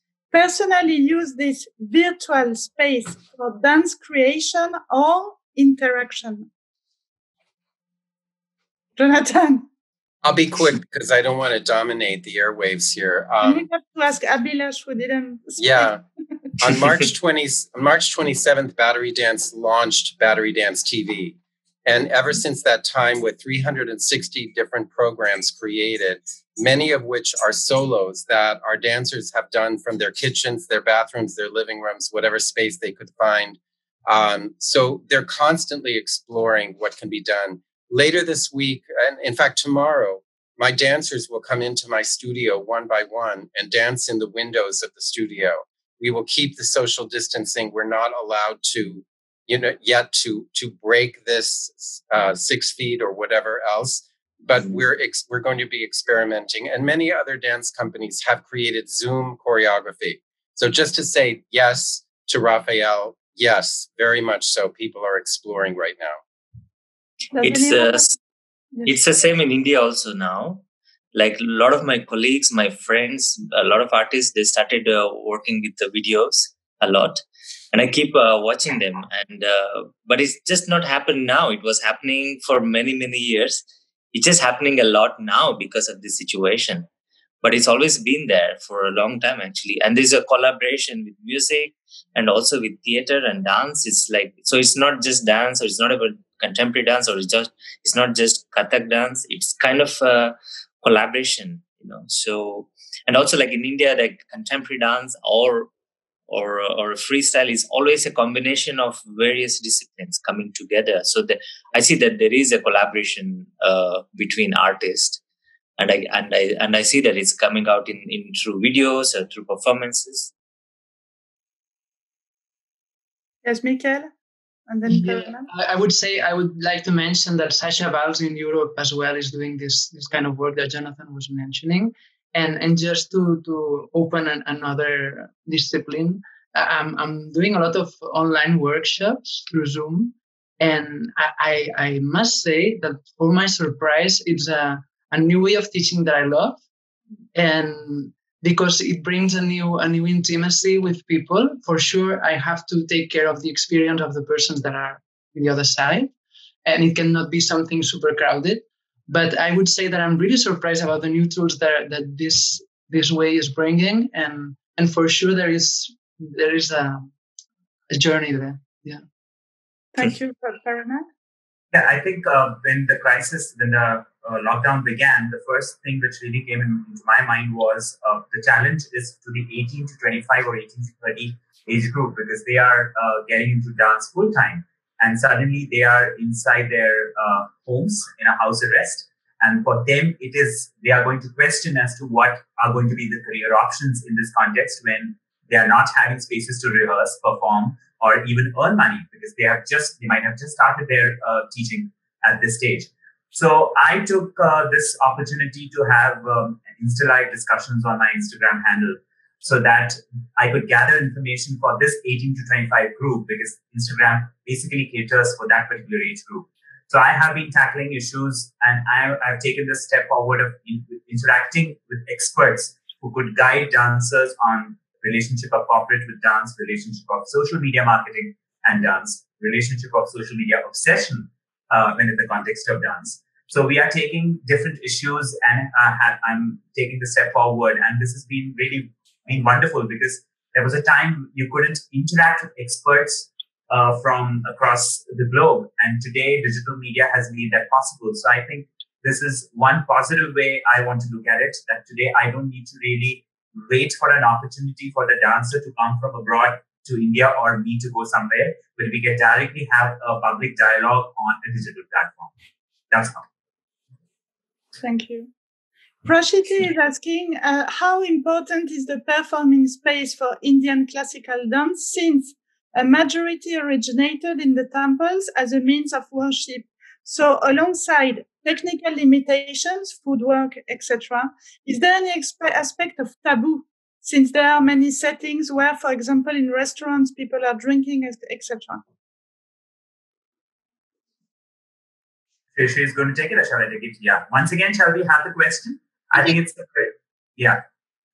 personally use this virtual space for dance creation or interaction? Jonathan. I'll be quick because I don't want to dominate the airwaves here. Um, we have to ask Abhilash who didn't. Speak. Yeah. On March 20, on March 27th, Battery Dance launched Battery Dance TV. And ever since that time, with 360 different programs created, many of which are solos that our dancers have done from their kitchens, their bathrooms, their living rooms, whatever space they could find. Um, so they're constantly exploring what can be done later this week, and in fact, tomorrow, my dancers will come into my studio one by one and dance in the windows of the studio. We will keep the social distancing. We're not allowed to, you know, yet to to break this uh, six feet or whatever else. But mm-hmm. we're ex- we're going to be experimenting, and many other dance companies have created Zoom choreography. So just to say yes to Raphael, yes, very much so. People are exploring right now it's uh, it's the same in India also now. Like a lot of my colleagues, my friends, a lot of artists, they started uh, working with the videos a lot, and I keep uh, watching them. And uh, but it's just not happened now. It was happening for many many years. It's just happening a lot now because of this situation. But it's always been there for a long time actually. And there's a collaboration with music and also with theater and dance. It's like so. It's not just dance, or it's not about contemporary dance or it's just it's not just kathak dance it's kind of a collaboration you know? So and also like in india like contemporary dance or or or freestyle is always a combination of various disciplines coming together. So that i see that there is a collaboration uh, between artists and i and i and i see that it's coming out in in through videos or through performances. Yes Michael and then yeah, I would say I would like to mention that Sasha Waltz in Europe as well is doing this this kind of work that Jonathan was mentioning, and and just to to open an, another discipline, I'm I'm doing a lot of online workshops through Zoom, and I I, I must say that for my surprise, it's a a new way of teaching that I love, and because it brings a new a new intimacy with people. For sure, I have to take care of the experience of the persons that are in the other side, and it cannot be something super crowded. But I would say that I'm really surprised about the new tools that that this this way is bringing, and and for sure there is there is a, a journey there. Yeah. Thank you, Parimal. Yeah, I think uh, when the crisis, when the uh, lockdown began, the first thing which really came in, into my mind was uh, the challenge is to the 18 to 25 or 18 to 30 age group because they are uh, getting into dance full time and suddenly they are inside their uh, homes in a house arrest. And for them, it is they are going to question as to what are going to be the career options in this context when they are not having spaces to rehearse, perform, or even earn money because they have just they might have just started their uh, teaching at this stage. So I took uh, this opportunity to have um, Insta Live discussions on my Instagram handle so that I could gather information for this 18 to 25 group because Instagram basically caters for that particular age group. So I have been tackling issues and I, have taken this step forward of in, interacting with experts who could guide dancers on relationship of corporate with dance, relationship of social media marketing and dance, relationship of social media obsession uh, when in the context of dance. So we are taking different issues and uh, I'm taking the step forward. And this has been really been wonderful because there was a time you couldn't interact with experts uh, from across the globe. And today digital media has made that possible. So I think this is one positive way I want to look at it that today I don't need to really wait for an opportunity for the dancer to come from abroad to India or me to go somewhere, but we can directly have a public dialogue on a digital platform. That's how. Thank you. Prashiti is asking uh, how important is the performing space for Indian classical dance since a majority originated in the temples as a means of worship. So alongside technical limitations, footwork, etc., is there any aspect of taboo since there are many settings where, for example, in restaurants, people are drinking, etc. She is going to take it, or shall I take it? Yeah. Once again, shall we have the question? I think it's, the yeah.